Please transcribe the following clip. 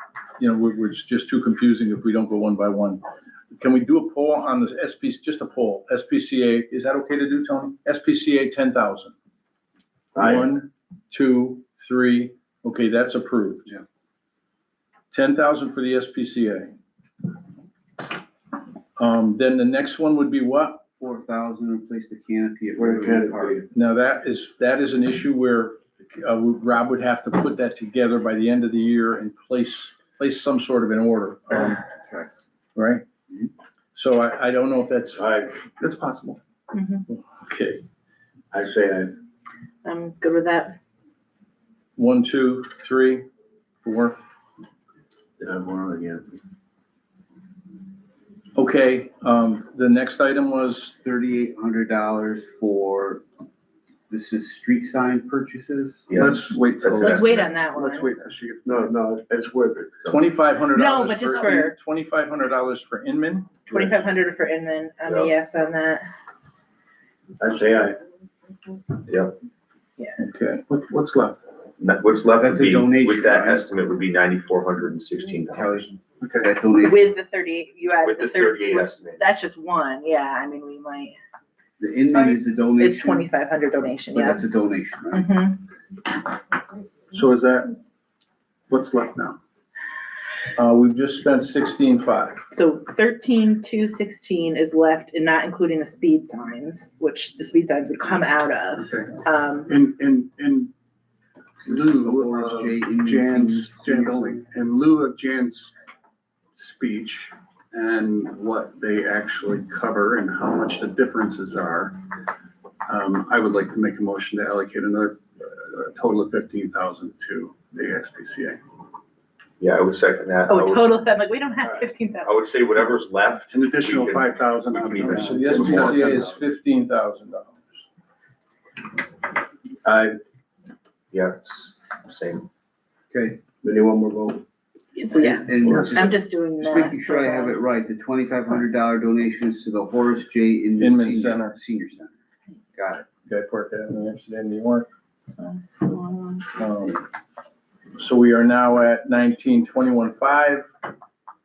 you know, we're, it's just too confusing if we don't go one by one. Can we do a poll on this SPC, just a poll, SPCA, is that okay to do, Tony? SPCA ten thousand. I, One, two, three, okay, that's approved. Yeah. Ten thousand for the SPCA. Um, then the next one would be what? four thousand, replace the canopy at Where the Riverwood canopy. Park. Now, that is, that is an issue where, uh, Rob would have to put that together by the end of the year and place, place some sort of an order, um, Correct. right? So I, I don't know if that's, I, That's possible. Mm-hmm. okay, I say I, I'm good with that. one, two, three, four. did I want it again? Okay, um, the next item was, Thirty-eight hundred dollars for, this is street sign purchases? Let's wait till. That's Let's wait on that Let's one. wait till she gets. No, no, it's worth it. Twenty-five hundred No, dollars. but just for- Twenty-five hundred dollars for Inman. Twenty-five hundred for Inman, I'm a yes on that. I say I, Okay, What, what's left? That- What's left That's would a be, donation, with that right? estimate would be ninety-four hundred and sixteen Mm-hmm. dollars. Kelly, Okay, that donation, With the thirty, you added With the the thirty, thirty-eight estimate. that's just one, yeah, I mean, we might, the Inman is a donation. it's twenty-five hundred donation, But yeah. that's a donation, right? Mhm. so is that, what's left now? uh, we've just spent sixteen-five. So thirteen, two sixteen is left and not including the speed signs, which the speed signs would come out of. Okay, Um, in, in, in lieu uh, Horace J. of Inman Uh, Jan's, Senior Jan Building. in lieu of Jan's speech and what they actually cover and how much the differences are, um, I would like to make a motion to allocate another, uh, a total of fifteen thousand to the ASPCA. Yeah, I would second that. I oh, would- total, I'm like, we don't have fifteen I thousand. would say whatever's left, An additional We can- five thousand. we can even- So the SPCA is fifteen thousand dollars. I, yeah, s- same. Okay. anyone more vote? Yeah, And I'm just doing that. just making sure I have it right, the twenty-five hundred dollar donation is to the Horace J. Inman Inman Senior, Center. Senior Center. Got it. Guy Park Avenue, Amsterdam, New York. it. Um, So we are now at nineteen twenty-one five.